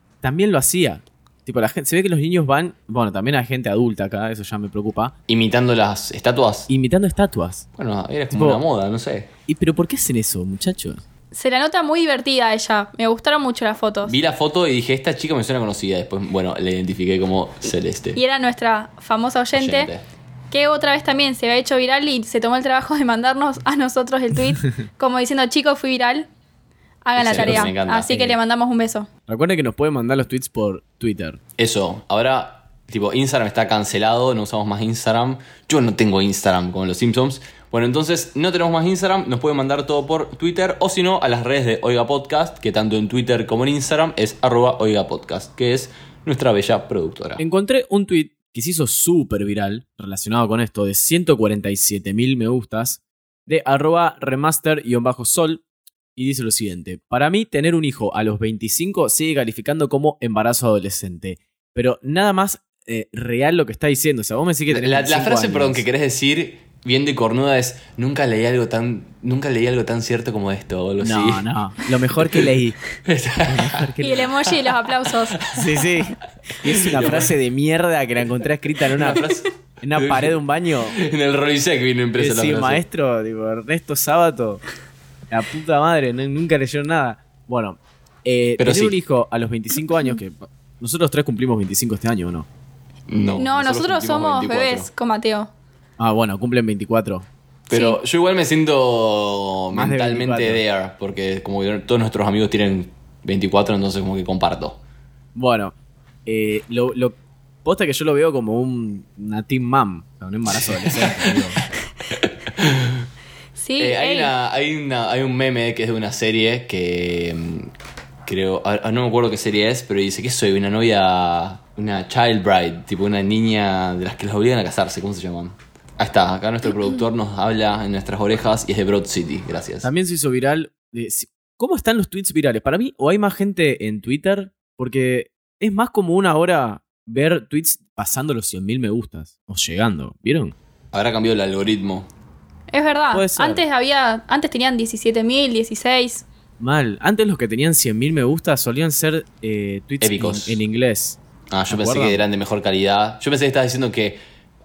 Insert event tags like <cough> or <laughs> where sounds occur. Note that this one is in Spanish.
también lo hacía. Tipo, la gente, se ve que los niños van, bueno, también hay gente adulta acá, eso ya me preocupa, Imitando las estatuas. imitando estatuas. Bueno, era Tipo- como una moda, no sé. ¿Y pero por qué hacen eso, muchachos? Se la nota muy divertida a ella. Me gustaron mucho las fotos. Vi la foto y dije, esta chica me suena conocida. Después, bueno, la identifiqué como Celeste. Y era nuestra famosa oyente, Oyente. que otra vez también se había hecho viral y se tomó el trabajo de mandarnos a nosotros el <laughs> tweet, como diciendo, chicos, fui viral, hagan la Excelente, tarea. me encanta. Así que le mandamos un <laughs> beso. Recuerden que nos pueden mandar los tweets por Twitter. Eso, ahora, tipo, Instagram está cancelado, no usamos más Instagram. Yo no tengo Instagram como los Simpsons. Bueno, entonces no tenemos más Instagram, nos pueden mandar todo por Twitter o si no a las redes de Oiga Podcast, que tanto en Twitter como en Instagram es arroba Oiga Podcast, que es nuestra bella productora. Encontré un tweet que se hizo súper viral relacionado con esto, de 147.000 me gustas, de arroba remaster-sol, y dice lo siguiente, para mí tener un hijo a los 25 sigue calificando como embarazo adolescente, pero nada más eh, real lo que está diciendo, o sea, vos me decís que tenés La, la 25 frase, años. perdón, que querés decir, bien de cornuda, es nunca leí algo tan, nunca leí algo tan cierto como esto, o algo No, así. no, lo mejor que leí. Lo mejor que Y el leí. emoji y los aplausos. Sí, sí. Y es una frase de mierda que la encontré escrita en <laughs> una, Una frase- <laughs> en una pared de un baño. En el Rolisec vino impresa la Sí, frase. maestro, digo, Ernesto Sábato. La puta madre, no- nunca leyeron nada. Bueno, eh, Pero tener sí. un hijo a los 25 años, que nosotros tres cumplimos 25 este año, ¿o no? <laughs> No, No, nosotros cumplimos somos 24. bebés con Mateo. Ah, bueno, cumplen 24. Pero yo igual me siento Más de mentalmente 24. there, porque como que todos nuestros amigos tienen 24, entonces como que comparto. Bueno, eh, lo, lo- posta que yo lo veo como un, una teen mom, o sea, un <laughs> embarazo adolescente. digo. Sí, Eh, hay, ey, una- hay, una- hay un meme que es de una serie que mm, creo, ah, ah, no me acuerdo qué serie es, pero dice que soy una novia, una child bride, tipo una niña de las que los obligan a casarse, ¿cómo se llaman? Ahí está, acá nuestro productor nos habla en nuestras orejas y es de Broad City, gracias. También se hizo viral. de- si- ¿Cómo están los tweets virales? Para mí, o hay más gente en Twitter, porque es más común ahora ver tweets pasando los 100.000 me gustas, o llegando, ¿vieron? Habrá cambiado el algoritmo. es verdad. Puede ser. Antes había, antes tenían 17.000, 16. Mal. Antes los que tenían 100.000 me gusta solían ser eh, tweets Épicos. en, en inglés. Ah, yo ¿Me pensé acuerdan? que eran de mejor calidad. Yo pensé que estabas diciendo que